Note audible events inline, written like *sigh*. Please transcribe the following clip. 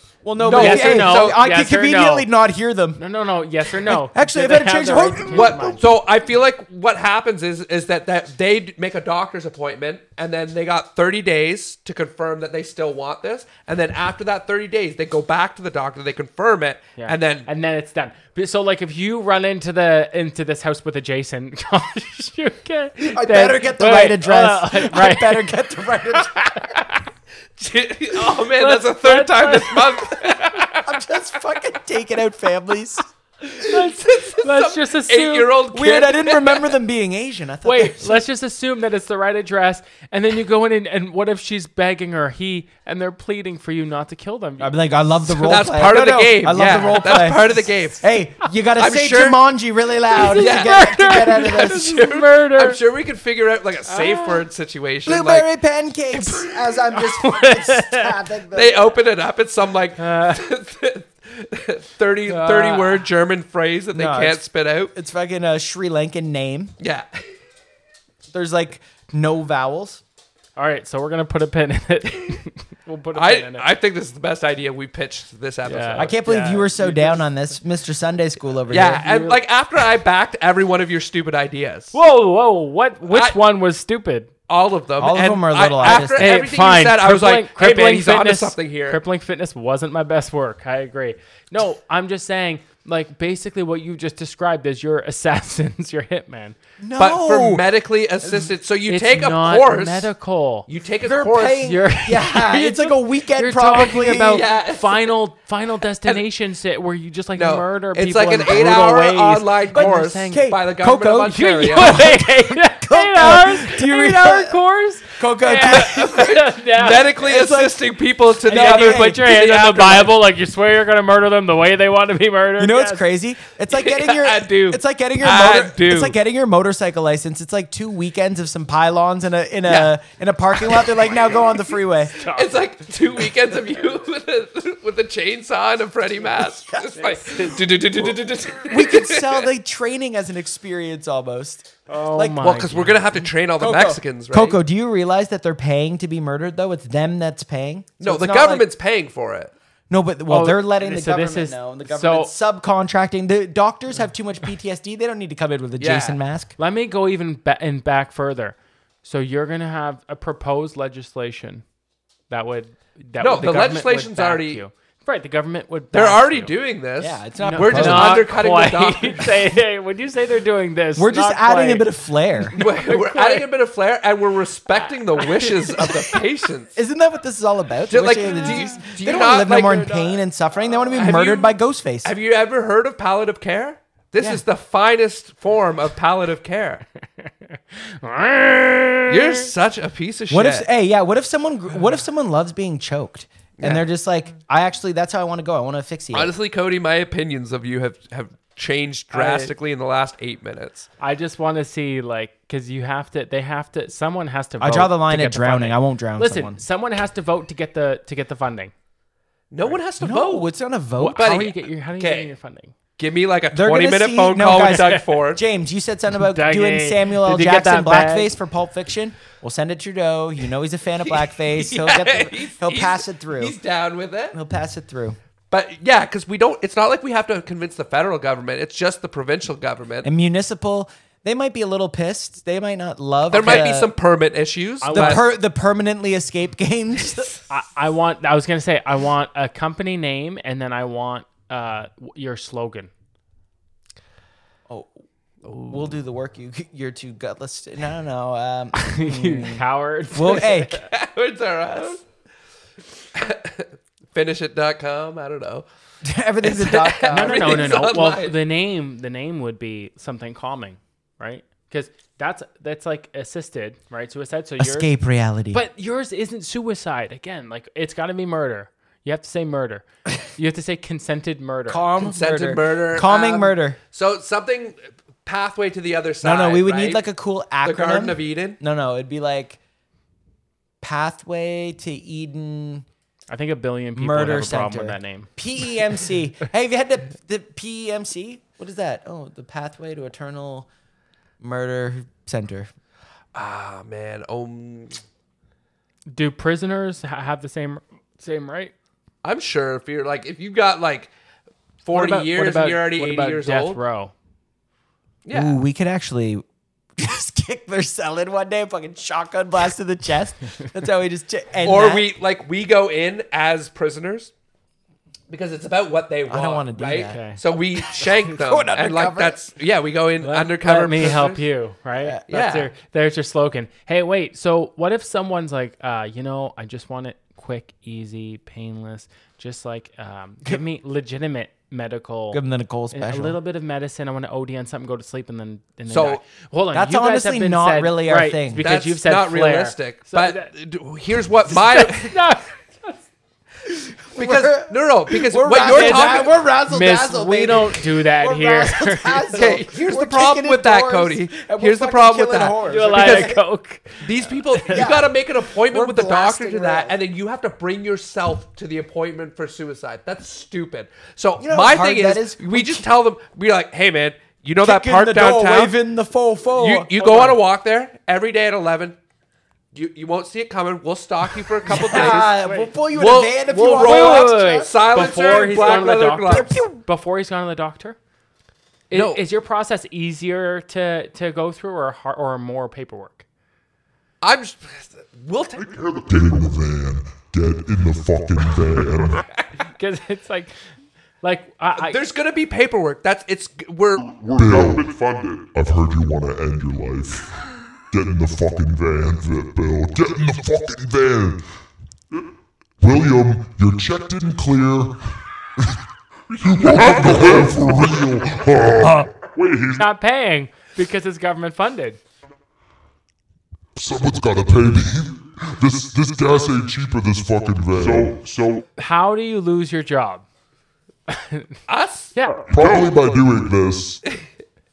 Well, no, yes or no, so I yes can or no. conveniently not hear them. No, no, no. Yes or no? *laughs* Actually, Do I better they have change the my- right to change their What? mind? So I feel like what happens is is that that they d- make a doctor's appointment and then they got 30 days to confirm that they still want this, and then after that 30 days they go back to the doctor, they confirm it, Yeah. and then *laughs* and then it's done. But- So like if you run into the into this house with a Jason, *laughs* you can- I then- better get the wait, right address. hold on, I *laughs* right. better get the *laughs* right address. oh man, that's the third time this month. I'm just fucking taking out families. Let's, let's just assume Eight-year-old kid. *laughs* Weird. *laughs* I didn't remember them being Asian. I thought. Wait, let's just assume that it's the right address, and then you go in and, and what if she's begging or he, and they're pleading for you not to kill them? I'm like, *laughs* I love the role. That's play. part No, of the no, game. I love Yeah, the role that's play. part of the game. *laughs* Hey, you gotta I'm say sure- *laughs* Jumanji really loud to Yeah. get, to get out of This this. is murder. I'm sure we could figure out like a safe word situation. *laughs* Blueberry Like, *laughs* pancakes. as I'm just stabbing the they open it up. It's some like *laughs* 30, 30 Uh, word German phrase that they no, can't it's- spit out. It's fucking a Sri Lankan name. Yeah. There's like no vowels. All right, so we're gonna put a pin in *laughs* it. we'll put a pin I, in it. I think this is the best idea we pitched this episode. Yeah. Yeah, I can't believe Yeah, you were so you down just- on this, Mr. Sunday School over here. and like after I backed every one of your stupid ideas, whoa, whoa, what? Which I- one was stupid? all of them, All of and them are I- little after autistic. Hey, everything fine. you said, I was like, hey man, he's onto fitness- something here. Crippling fitness wasn't my best work. I agree. No, I'm just saying, like, basically what you just described is your *laughs* assassins, your hitman. no, But for medically assisted, so you it's take a not course. medical. You take a they're course. paying. *laughs* you're- yeah, it's like a weekend You're probably. talking about Yeah. final final destination sit where you just like no, murder it's people. like an in brutal eight-hour ways. online But you're course saying- Okay, by the government Coco, of you- Ontario. *laughs* Wait, eight hours? Do you eight read- hour course? Coco. Yeah. *laughs* *laughs* medically like- assisting people to the Yeah, other. you *laughs* put your to hand on the afterlife. Bible, like you swear you're gonna murder them the way they want to be murdered. You know what's Yes. crazy? It's like getting Yeah, your *laughs* I do. It's like getting your I motor, do. It's like getting your motorcycle license. It's like two weekends of some pylons in a in a Yeah. in a parking lot. They're like, now go on the *laughs* freeway. It's like two weekends of you *laughs* with a, with a chainsaw and a Freddy mask. *laughs* Just like, *laughs* We could sell the training as an experience almost. Oh Like- my Well, because we're gonna have to train all the Coco. Mexicans, right? Coco, do you realize that they're paying to be murdered though? It's them that's paying. So No, it's the not like- government's paying for it. no, but well, Oh, they're letting the so this government is- know, and the so- government's subcontracting. The doctors have too much PTSD. They don't need to come in with a Yeah. Jason mask. Let me go even ba- and back further. So you're gonna have a proposed legislation that would that No, would, the government would legislation's back already- you. right. The government would. They're back already you. doing this. Yeah, it's not. We're just proposed. Not undercutting the *laughs* quite. *laughs* doctors. Say- hey, when you say they're doing this, We're just not adding a quite. bit of *laughs* flair. We're we're adding a bit of flair, and we're respecting the wishes of the *laughs* patients. Isn't that what this is all about? Do- They like, wish they do had you- disease. do you they don't want to not live like no more your in pain doc- and suffering. They want to be Have murdered you- by Ghostface. Have you ever heard of palliative care? This Yeah. is the finest form of palliative care. *laughs* *laughs* You're such a piece of what shit. if? Hey, yeah. What if someone? gr- What if someone loves being choked and they're just like, I actually, that's how I want to go. I want to asphyxiate. Honestly, Cody, my opinions of you have, have changed drastically in the last eight minutes. I just want to see like because you have to. They have to. Someone has to. Vote I draw the to line get at the drowning. funding. I won't drown Listen, someone. has to vote to get the to get the funding. No one has to No, vote. it's not a vote. But- how do you get your How do you Okay. get your funding? Give me like a They're 20 gonna minute see- phone no, call guys. with Doug Ford. James, you said *laughs* something about Dougie, doing Samuel L. did you get Jackson that bag? blackface for Pulp Fiction. We'll send it to Trudeau. You know he's *laughs* a fan of blackface. He'll Yeah, get. The, *laughs* he's- he'll he's- pass it through. He's down with it. He'll pass it through. But yeah, because we don't, it's not like we have to convince the federal government, it's just the provincial government. And municipal, they might be a little pissed. They might not love. there might be the- some permit issues. the but- per, the permanently escape games. *laughs* I, I want. I was gonna say I want a company name and then I want uh w- your slogan. we'll do the work. You you're too gutless. To, no, no. Um, you coward. well, hey, *laughs* *laughs* Words are us. *laughs* Finishit.com. I don't know. everything's a dot com. *laughs* no, no, no, Everything's no. Well, online. the name, the name would be something calming, right? Because that's that's like assisted, right? Suicide. So yours, Escape reality. but yours isn't suicide. Again, like it's got to be murder. You have to *laughs* say murder. You have to say consented murder. calm Consented murder. murder. calming um, murder. So something pathway to the other No, side. no. We would right? need like a cool acronym. The Garden of E- Eden. No, no. It'd be like Pathway to Eden I think a billion people Murder have a problem Center. with that name. PEMC. E hey, have you had the, the PEMC? What is that? Oh, the Pathway to Eternal Murder Center. Ah, man. Um, Do prisoners ha- have the same same right? I'm sure if you're like, if you got like What 40 about- what years about- and you're already what 80 about years death old. row? Yeah. Ooh, we could actually *laughs* just kick their cell in one day, fucking shotgun blast to the chest. That's how we just ch- end or that. we like we go in as prisoners because it's about what they want. don't wanna do right? that. Okay. So *laughs* we shank them Going and like undercover. that's yeah we go in Let- undercover. Let me help prisoners. you, right? Yeah. That's your, there's your slogan. Hey, wait. So what if someone's like, uh, you uh, know, I just want it quick, easy, painless. Just like *laughs* um, give me legitimate medical. Give them the Nicole a- special. A little bit of medicine. I want to OD on something, go to sleep, and then and then So- die. hold on. That's you guys have honestly been not said- really our right, thing. it's because That's you've said not flare. realistic. So but that- *laughs* d- here's *laughs* what my because We're- no no because We're what you're razzle talking da- we're razzle Miss, dazzle. we baby. don't do that We're here. *laughs* *laughs* razzle dazzle. Okay, here's We're the problem kicking with in that, doors, Cody. and we're Here's the fucking problem with that. killing whores. You a lot of coke. These people, you got to make an appointment We're with the doctor blasting to that, rails. and then you have to bring yourself to the appointment for suicide. That's stupid. So know my how hard thing is, that is? we, We just tell them, we're like, hey man, you know that Kick in park the door, downtown? wave in the faux faux. you you Hold go on. on a walk there every day at eleven. You you won't see it coming. We'll stalk you for a *laughs* couple days. Ah, *laughs* we'll pull you in We'll, a van if we'll you want. roll Wait, up wait, wait, wait. silencer, Before he's black gone to the leather doctor. gloves. Before he's gone to the doctor. Is, No. is your process easier to to go through or har- or more paperwork? *laughs* I'm. just- We'll take. Dead in the van. Dead in the fucking van. Because it's like, like I, I, There's gonna be paperwork. That's it's. We're Bill, I've heard you want to end your life. Get in the fucking van, Vi- Bill. Get in the fucking van. William, your check didn't clear. *laughs* you want the van for real? Uh, wait, he's, not paying because it's government funded. someone's gotta pay me. This this gas ain't cheaper. This fucking van. So so How do you lose your job? us. Yeah, probably by doing this.